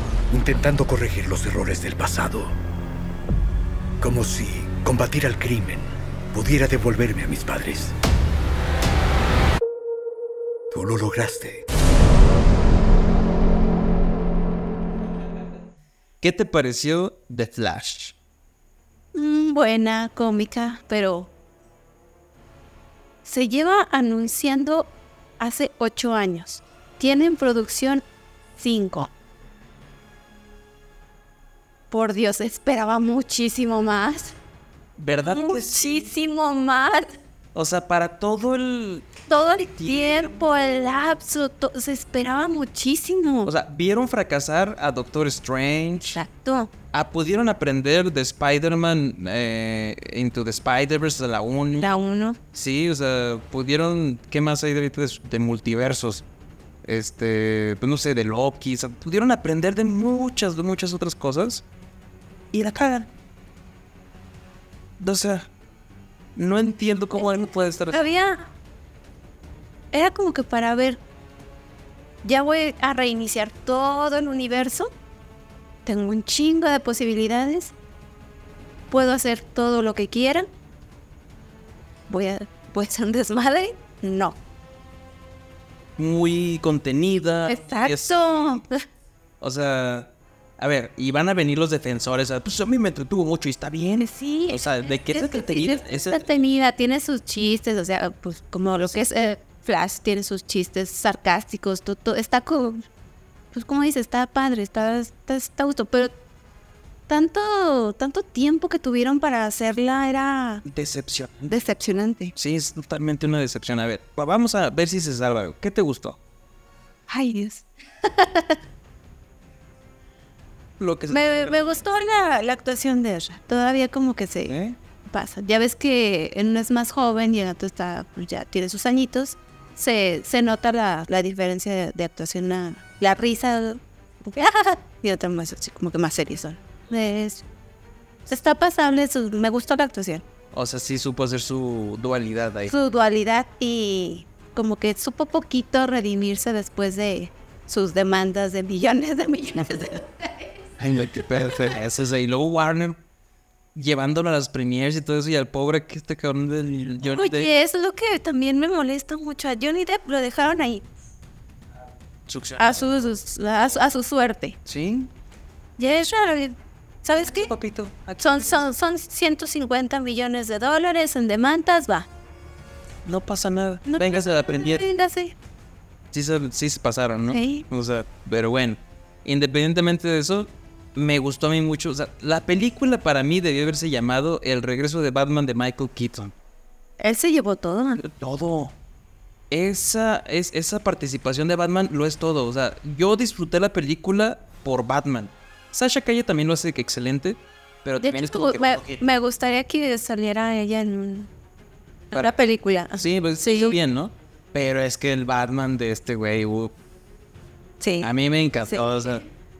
intentando corregir los errores del pasado. Como si combatir al crimen pudiera devolverme a mis padres. Tú lo lograste. ¿Qué te pareció The Flash? Mm, buena, cómica, pero se lleva anunciando hace ocho años. Tiene en producción cinco. Por Dios, esperaba muchísimo más. ¿Verdad? que sí? Muchísimo más. O sea, para todo el... Todo el tiempo, el lapso, to- se esperaba muchísimo. O sea, vieron fracasar a Doctor Strange. Exacto. Ah, pudieron aprender de Spider-Man eh, Into the Spider-Verse a la 1. La uno. Sí, o sea, pudieron. ¿Qué más hay ahorita de, de multiversos? Este, pues no sé, de Loki. O sea, pudieron aprender de muchas, de muchas otras cosas. Y la cagan. O sea, no entiendo cómo alguien puede estar así. Había. Era como que para ver. Ya voy a reiniciar todo el universo. Tengo un chingo de posibilidades. Puedo hacer todo lo que quiera. Voy a. Voy a hacer un desmadre. No. muy contenida. Ah, Es- Exacto. o sea, a ver, y van a venir los defensores. a, Pues a mí me entretuvo mucho y está bien. Pues Sí. O sea, ¿de qué es se que trata? sí, es Ese- entretenida, tiene sus chistes, o sea, pues como lo que es eh, Flash, tiene sus chistes sarcásticos, to- to- está como, pues como dice, está padre, está, está, está a gusto, pero tanto, tanto tiempo que tuvieron para hacerla era Decepción. decepcionante. Sí, es totalmente una decepción. A ver, va- vamos a ver si se salva algo. ¿Qué te gustó? Ay, Dios. Lo que Me, me gustó la, la actuación de ella, todavía como que se... ¿Eh? pasa. Ya ves que en uno es más joven y el otro está, pues, ya tiene sus añitos. Se, se nota la, la diferencia de, de actuación, la, la risa como que, y otra más así, como que más seria son. Es- está pasable, su- me gustó la actuación. O sea, sí supo hacer su dualidad ahí. Su dualidad y como que supo poquito redimirse después de sus demandas de millones de millones de... Eso es ahí. Luego Warner llevándolo a las premiers y todo eso y al pobre que este cabrón del Johnny Depp Oye, eso es lo que también me molesta mucho. A Johnny Depp lo dejaron ahí succiona. a su- sus- a su- a su suerte. Sí, Ya es raro. ¿Sabes qué? papito. Son, son, son 150 millones de dólares en demandas, va. No pasa nada. No- Véngase a la premier. Véngase. Sí se, sí se pasaron, ¿no? Sí. O sea, pero bueno. Independientemente de eso, me gustó a mí mucho. O sea, la película para mí debió haberse llamado El regreso de Batman de Michael Keaton. Él se llevó todo. man. todo. Esa, es, esa participación de Batman lo es todo. O sea, yo disfruté la película por Batman. Sasha Calle también lo hace que excelente, pero De también es hecho, como que- me, ok. me gustaría que saliera ella en un- en Para- una película. Sí, pues Sí. bien, ¿no? Pero es que el Batman de este güey, uh, Sí. a mí me encantó. Sí. O sea,